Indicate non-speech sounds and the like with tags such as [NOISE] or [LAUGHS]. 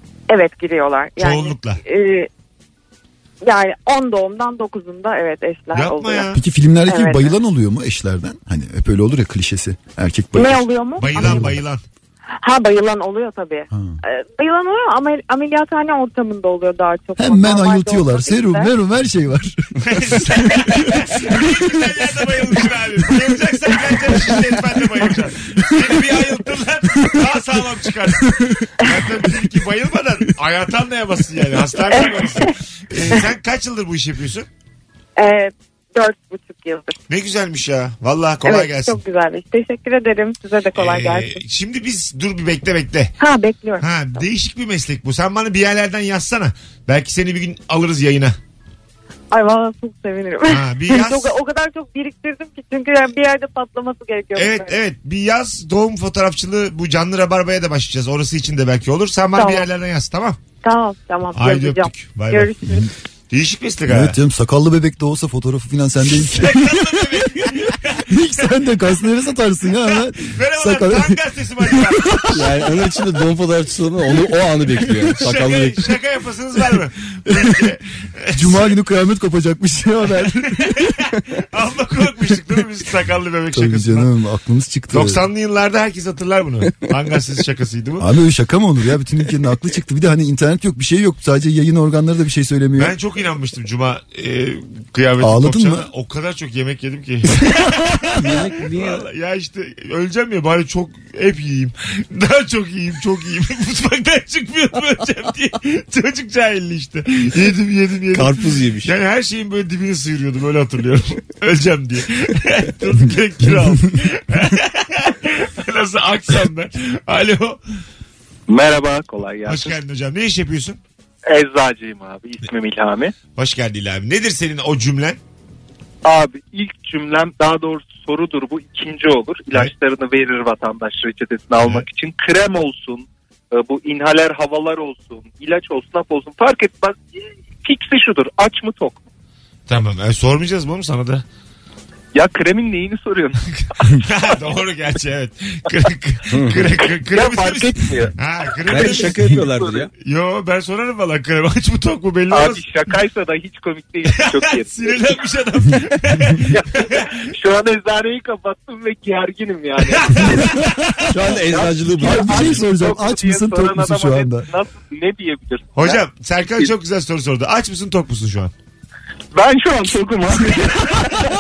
Evet giriyorlar. Yani, Çoğunlukla. e, yani 10 doğumdan 9'unda evet eşler Yapma oluyor. ya. Peki filmlerdeki gibi Evet. bayılan oluyor mu eşlerden? Hani hep öyle olur ya klişesi. Erkek bayılır. Ne oluyor mu? Bayılan bayılan. Ha bayılan oluyor tabii. E, bayılan oluyor ama amel- ameliyathane ortamında oluyor daha çok. Hemen Normal ayıltıyorlar. doğumda Serum, işte. merum her şey [LAUGHS] var. Sen de bayılmışsın abi. Bayılacaksan ben çalışayım seni ben de bayılacağım. Seni bir ayıltırlar daha sağlam çıkarsın. Zaten dedim ki bayılmadan hayat anlayamazsın yani. Hastaneye varırsın. Ee, sen kaç yıldır bu işi yapıyorsun? E, Dört buçuk yıldır. Ne güzelmiş ya. Vallahi kolay evet, gelsin. Çok güzel bir iş. Teşekkür ederim. Size de kolay Ee, gelsin. Şimdi biz dur bir bekle bekle. Ha bekliyorum. Ha değişik bir meslek bu. Sen bana bir yerlerden yazsana. Belki seni bir gün alırız yayına. Ay valla çok sevinirim. Ha, [LAUGHS] bir yaz. Çok- o kadar çok biriktirdim ki çünkü yani bir yerde patlaması gerekiyor. Evet bunların. evet bir yaz doğum fotoğrafçılığı bu canlı rabarbaya da başlayacağız. Orası için de belki olur. Sen bana Tamam. bir yerlerden yaz tamam. Tamam tamam. Haydi yazacağım. öptük. Bay bay. Görüşürüz. Değişik meslek ha. [LAUGHS] evet canım sakallı bebek de olsa fotoğrafı filan sende değil ki. [LAUGHS] İlk sen de kasları satarsın ya. [LAUGHS] Hemen Merhabalar sakal- tam gazetesi var. Yani onun için de don fotoğrafçısı olan onu o anı bekliyor. Sakallı şaka, bekliyor. şaka yapasınız var mı? [LAUGHS] Cuma günü kıyamet kopacakmış [LAUGHS] ya haber. Amma korkmuştuk değil mi biz sakallı bebek Tabii şakasından? canım aklımız çıktı. 90'lı yıllarda herkes hatırlar bunu. Hangasız şakasıydı bu. Abi öyle şaka mı olur ya? Bütün ülkenin aklı çıktı. Bir de hani internet yok bir şey yok. Sadece yayın organları da bir şey söylemiyor. Ben çok inanmıştım cuma e, kıyameti Ağladın kopacağına. mı? O kadar çok yemek yedim ki. [LAUGHS] Yemek niye? Vallahi ya işte öleceğim ya bari çok hep yiyeyim. [LAUGHS] Daha çok yiyeyim çok yiyeyim. [LAUGHS] Mutfaktan çıkmıyorum öleceğim diye. [LAUGHS] Çocuk cahilli işte. Yedim yedim yedim. Karpuz yemiş. yani her şeyin böyle dibini sıyırıyordum öyle hatırlıyorum. [LAUGHS] Öleceğim diye. Durduk yere kira aldım. [LAUGHS] Nasıl aksam ben. Alo. Merhaba kolay Hoş gelsin. geldin hocam. Ne iş yapıyorsun? Eczacıyım abi ismim İlhami. Hoş geldin İlhan abi. Nedir senin o cümlen? Abi ilk cümlem daha doğrusu sorudur bu ikinci olur. İlaçlarını verir vatandaş reçetesini almak için. Krem olsun, e, bu inhaler havalar olsun, ilaç olsun, hap olsun fark etmez. E, Fiksi şudur aç mı tok mu? Tamam. e, sormayacağız mı oğlum sana da? [LAUGHS] Ya kremin neyini [LAUGHS] soruyorsun? Ha, Doğru gerçi evet. Kırık. Kırık. ya Kırık. fark etmiyor. Ha kremi. Belki şaka yapıyorlardır ya. Yo ben sorarım valla kremi aç mı tok mu belli olmaz. Abi şakaysa da hiç [LAUGHS] komik değil. [LAUGHS] Çok iyi. Sinirlenmiş [LAUGHS] adam. Şu an eczaneyi kapattım ve gerginim yani. Şu anda eczacılığı Abi bırak. bir şey soracağım. Tok Aç diye mısın soran tok musun adama şu ne- anda? Nasıl, ne diyebilirsin? Hocam Serkan çok güzel soru sordu. Aç mısın tok musun [LAUGHS] şu an? Ben şu an tokum [LAUGHS] abi.